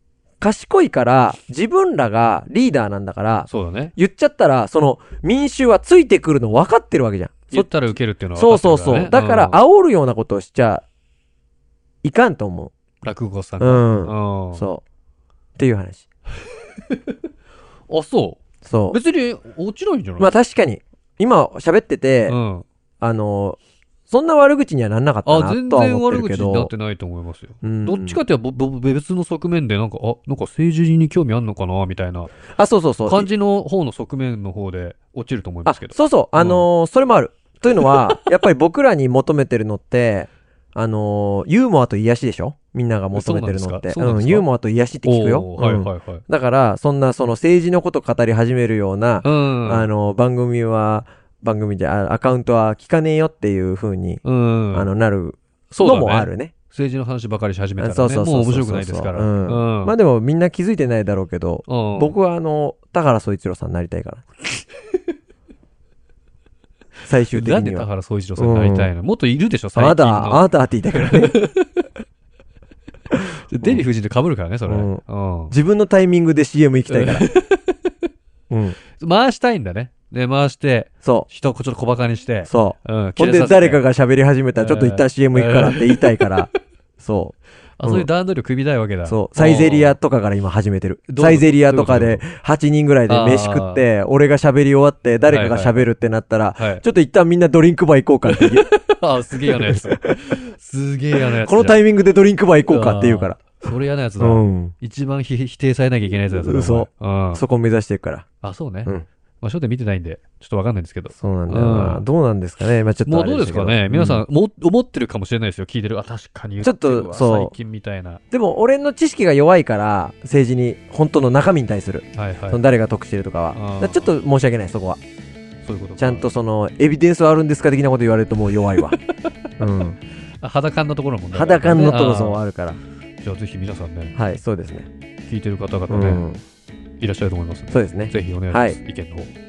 賢いから、自分らがリーダーなんだから、そうだね。言っちゃったら、その、民衆はついてくるの分かってるわけじゃん。そ言ったら受けるっていうのはそう分かそうってるそらねう。だから、ん煽るようなことをしちゃいかんと思落語さんう。うが。ん。うんあ、そう。っていう話。そ。そうう。別に落ちないんじゃないまあ確かに、今喋ってて、うん。あの、そんな悪口にはなんなかったあ、な全とは然思っ悪てるけ口になっどて。ないと思いますよ。うんどっちかっていうと、ぼぼ別の側面で、なんか、あ、なんか政治に興味あんのかな、みたいなあ、そうそうそう。感じの方の側面の方で落ちると思いまあすけ、ど。そうそう。うんあのーそれもある。 というのは、やっぱり僕らに求めてるのって、あのーユーモアと癒しでしょみんなが求めてるのって。そうなんですかそうなんですかユーモアと癒しって聞くよ。おーはいうんはいはい。だから、そんなその政治のこと語り始めるような、うん。あの、番組は、番組で、あアカウントは聞かねえよっていう風に、うん。あの、なるそうだのねもあるね。政治の話ばかりし始めたそらうね、そうそうもそうう面白くないですから。うんうんまあでもみんな気づいてないだろうけど、うん僕はあの、田原総一郎さんになりた いから。最終的なんにで田は。原総一郎さんになりたいのもっといるでしょ、最あな近た、あの。なたって言いたいからね。 デヴィ夫人と被るからね、それ。ううんん。自分のタイミングで CM 行きた いから。うん。回したいんだね。で、回して、そ人をちょっと小馬鹿にしてう。。そう。うん。ほん切れでさせて誰か。が喋り始めたらちょっと一え旦ー CM 行くからって言いた いから。そあ、そういう段取りを組みたいわけう。だ。そう。サイゼリうんア。とかから今始めてる。どういうことサイゼリアとかどういでう8人ぐらいで飯食って、俺が喋り終わって誰かが喋るってなったら、はい。ちょっと一旦みんなドリンクバー行こうかっ て言う。 あ、すげえ嫌なやつ。すげえ嫌なやつ。このタイイミングでドリンクバー行こうかって言うから。それ嫌なやつだう。ん。一番ひ否定されなきゃいけないやつだ、それ。嘘お前うん。そこ目指してるから。あ、そうね。うんまあ、焦点見てないんで、ちょっとわかんないんですけど。そうなんだよな。うんどうなんですかね。まあちょっともうあれどうですけどかね、皆さ、うんも、思ってるかもしれないですよ、聞いてる。あ、確かに言ってるわちょっとそう最近みたいな。でも俺の知識が弱いから、政治に、本当の中身に対する。はいはい。その誰が得してるとかは。だあーからちょっと申し訳ない、そこは。そういうことかちゃんと。その、エビデンスはあるんですか的なこと言われるともう弱 いわ。うん。あ肌感のところもね。肌感のところもああるから。ーじゃあ、ぜひ皆さんね、はい、そうですね。聞いてる方う々ね、ん。いらっしゃると思いますのでそうですね。ぜひお願いします。意見の方。